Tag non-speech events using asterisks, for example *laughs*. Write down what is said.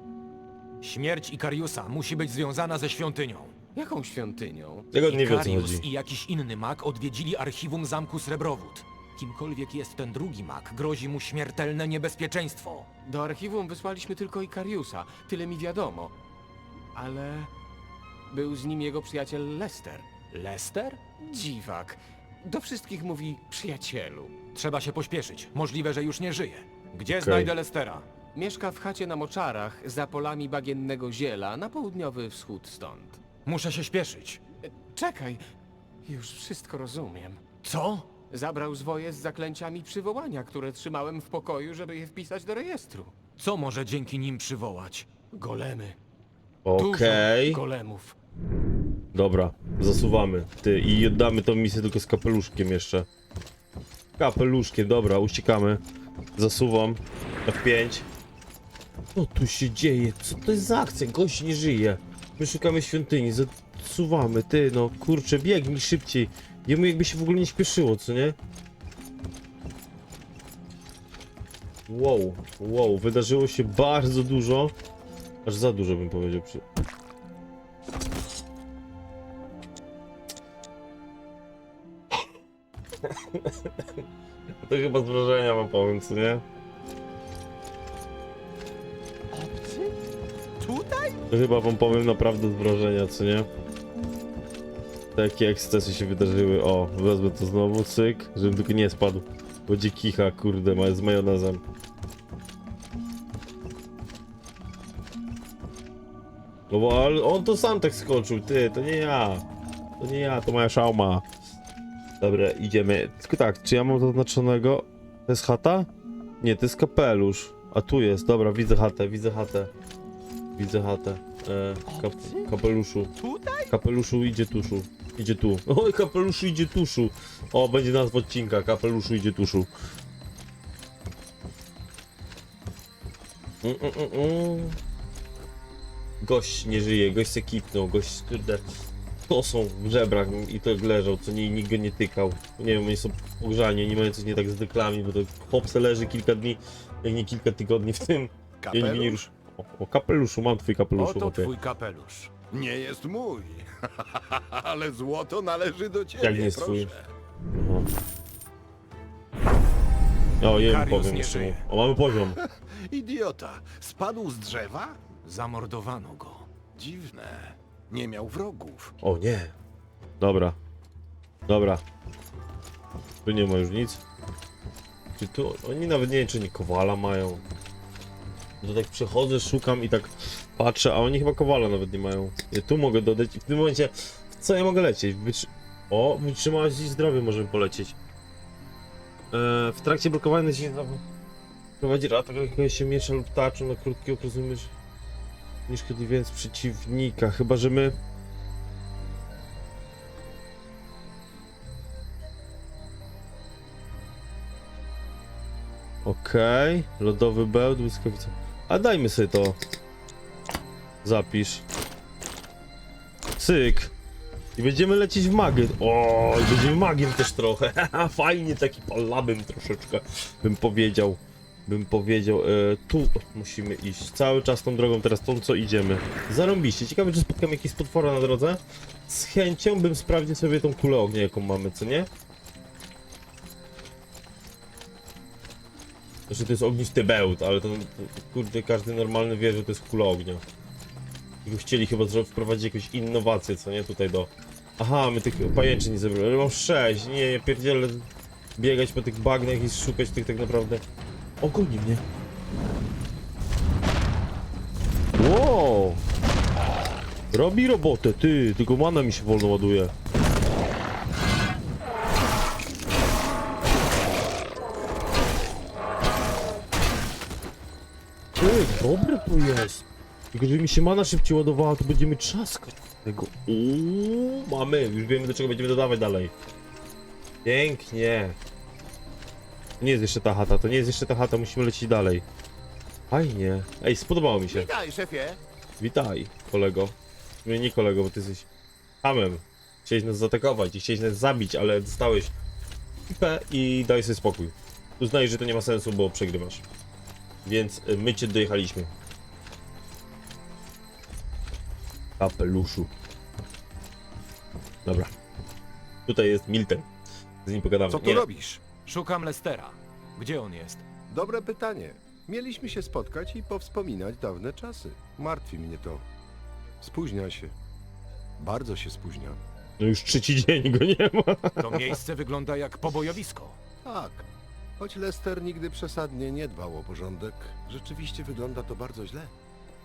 Śmierć Ikariusa musi być związana ze świątynią. Jaką świątynią? Tego nie wie o co Ikarius chodzi. i jakiś inny mag odwiedzili archiwum zamku Srebrowód. Kimkolwiek jest ten drugi mag, grozi mu śmiertelne niebezpieczeństwo. Do archiwum wysłaliśmy tylko Ikariusa, tyle mi wiadomo. Ale był z nim jego przyjaciel Lester. Lester? Dziwak. Do wszystkich mówi przyjacielu. Trzeba się pośpieszyć. Możliwe, że już nie żyje. Gdzie znajdę Lestera? Mieszka w chacie na moczarach, za polami bagiennego ziela, na południowy wschód stąd. Muszę się śpieszyć. E, Czekaj, już wszystko rozumiem. Co? Zabrał zwoje z zaklęciami przywołania, które trzymałem w pokoju, żeby je wpisać do rejestru. Co może dzięki nim przywołać? Golemy. Okej. Dużo golemów. Dobra, zasuwamy. Ty i oddamy tą misję tylko z kapeluszkiem jeszcze. Kapeluszkiem, dobra, uciekamy. Zasuwam. F5. Co tu się dzieje? Co to jest za akcja? Gość nie żyje. My szukamy świątyni, zasuwamy. Ty, no kurczę, biegnij szybciej. Jemu jakby się w ogóle nie śpieszyło, co nie? Wow, wow, wydarzyło się bardzo dużo. Aż za dużo bym powiedział. Przy... To chyba z wrażenia wam powiem, co nie? Tutaj? To chyba wam powiem naprawdę z wrażenia, co nie? Takie ekscesy się wydarzyły. O, wezmę to znowu, cyk, żebym tylko nie spadł. Będzie kicha, kurde, ma z majonezem. No bo ale on to sam tak skoczył, ty, to nie ja. To nie ja, to moja szauma. Dobra, idziemy. Tylko tak, czy ja mam zaznaczonego? To jest chata? Nie, to jest kapelusz. A tu jest, dobra, widzę chatę, widzę chatę. Widzę chatę. E, kap, kapeluszu. Kapeluszu idzie tuszu. Idzie tu. Oj, kapeluszu idzie tuszu. O, będzie nazwa odcinka. Kapeluszu idzie tuszu. Mm, mm, mm, mm. Gość nie żyje, gość se kipnął, gość kurde to są w żebrach i to leżał, co nie, nikt go nie tykał. Nie wiem, oni są pogrzani, nie mają coś nie tak z deklami, bo to chłop se leży kilka dni, jak nie kilka tygodni w tym. Ja nigdy nie rusz. O, o kapeluszu, mam twój kapeluszu, Oto chłopie. twój kapelusz. Nie jest mój. *laughs* Ale złoto należy do ciebie. Jak nie jest proszę. twój? O, jem Karius powiem nie jeszcze mu. żyje. O, mamy poziom. *laughs* Idiota. Spadł z drzewa? Zamordowano go. Dziwne. Nie miał wrogów. O nie. Dobra. Dobra. Tu nie ma już nic. Czy tu... Oni nawet nie wiem, czy nie kowala mają. To tak przechodzę, szukam i tak patrzę, a oni chyba kowala nawet nie mają. Ja tu mogę dodać i w tym momencie... Co ja mogę lecieć? Wytrzy... O, wytrzymałość i zdrowie możemy polecieć. Eee, w trakcie blokowania się prowadzi atak jakiegoś się miecza lub tarczą na krótki okres umysł nieszkodliwiając przeciwnika, chyba że my... Okej, lodowy bełt, błyskawica. A dajmy sobie to. Zapisz. Cyk. I będziemy lecieć w magię. O, i będziemy magiem też trochę. *laughs* Fajnie, taki palabym troszeczkę, bym powiedział. Bym powiedział, e, tu musimy iść. Cały czas tą drogą, teraz tą co idziemy. Zarąbiście. Ciekawe, czy spotkam jakieś potwora na drodze. Z chęcią bym sprawdził sobie tą kulę ognia, jaką mamy, co nie? Znaczy to jest ognisty bełt, ale to, to kurde, każdy normalny wie, że to jest kula ognia. Tylko chcieli chyba wprowadzić jakąś innowację, co nie? Tutaj do... Aha, my tych pajęczy nie zebrali. Ale mam sześć, nie, ja pierdzielę biegać po tych bagnach i szukać tych tak naprawdę... O, mnie. Wow! Robi robotę, ty, tylko mana mi się wolno ładuje. Ty, dobre to jest. Tylko żeby mi się mana szybciej ładowała, to będziemy trzaskać tego. Uuu, mamy, już wiemy do czego będziemy dodawać dalej. Pięknie. To nie jest jeszcze ta chata, to nie jest jeszcze ta chata, musimy lecieć dalej. Fajnie. Ej, spodobało mi się. Witaj, szefie. Witaj, kolego. Sumie nie kolego, bo ty jesteś hamem. Chciałeś nas zaatakować i chciałeś nas zabić, ale dostałeś pipę i daj sobie spokój. Uznaj, że to nie ma sensu, bo przegrywasz. Więc y, my cię dojechaliśmy. Kapeluszu. Dobra. Tutaj jest Milton. Z nim pogadamy. Co tu Nie. robisz? Szukam Lestera. Gdzie on jest? Dobre pytanie. Mieliśmy się spotkać i powspominać dawne czasy. Martwi mnie to. Spóźnia się. Bardzo się spóźnia. No już trzeci dzień go nie ma. To miejsce wygląda jak pobojowisko. Tak. Choć Lester nigdy przesadnie nie dbał o porządek, rzeczywiście wygląda to bardzo źle.